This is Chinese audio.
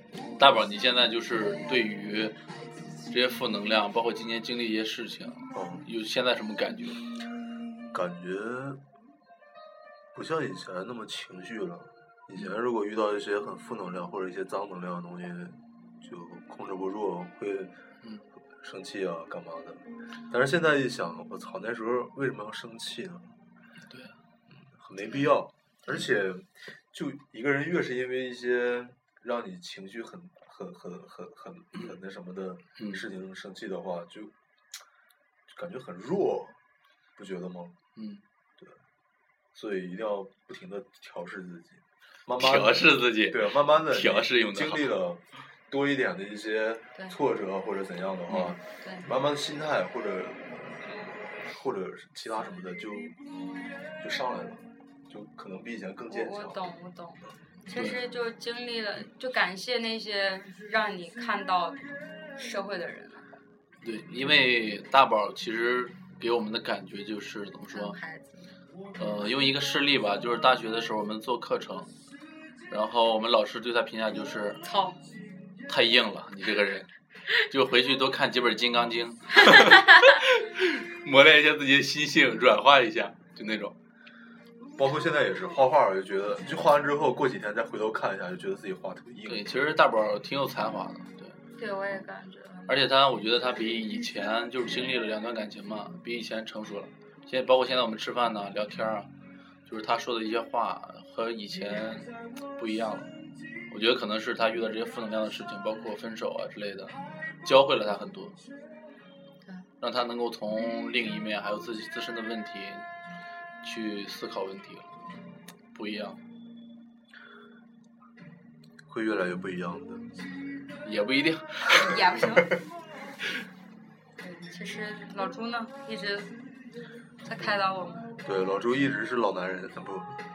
大宝，你现在就是对于这些负能量，包括今天经历一些事情， 嗯，有现在什么感觉？感觉不像以前那么情绪了。以前如果遇到一些很负能量或者一些脏能量的东西，就控制不住，会嗯生气啊，干嘛的？但是现在一想，我操，那时候为什么要生气呢？对啊嗯，很没必要。而且，就一个人越是因为一些让你情绪很、很、很、很、很、很那什么的嗯事情生气的话，就感觉很弱，不觉得吗？嗯，所以一定要不停的调试自己，慢慢地调试自己，对，慢慢的调试用得经好历了多一点的一些对嗯挫折或者怎样的话，对慢慢的心态或者或者是其他什么的就就上来了，就可能比以前更坚我我强。懂，我懂。其对实就经历了，就感谢那些让你看到社会的人，啊对，因为大宝其实给我们的感觉就是怎么还有说？孩子。呃，用一个事例吧，就是大学的时候我们做课程，然后我们老师对他评价就是操，太硬了，你这个人，就回去多看几本《金刚经》，磨练一下自己的心性，软化一下，就那种。包括现在也是画画，我就觉得就画完之后过几天再回头看一下，就觉得自己画特硬。对，其实大宝挺有才华的，对，对我也感觉。而且他，我觉得他比以前就是经历了两段感情嘛，比以前成熟了。现在包括现在我们吃饭呢、聊天啊，就是他说的一些话和以前不一样了。我我觉得可能是他遇到这些负能量的事情，包括分手啊之类的，教会了他很多，让他能够从另一面还有自己自身的问题去思考问题了，不一样，会越来越不一样的。也不一定。 也不行。嗯其实老朱呢，一直在开导我们，对，老朱一直是老男人，不，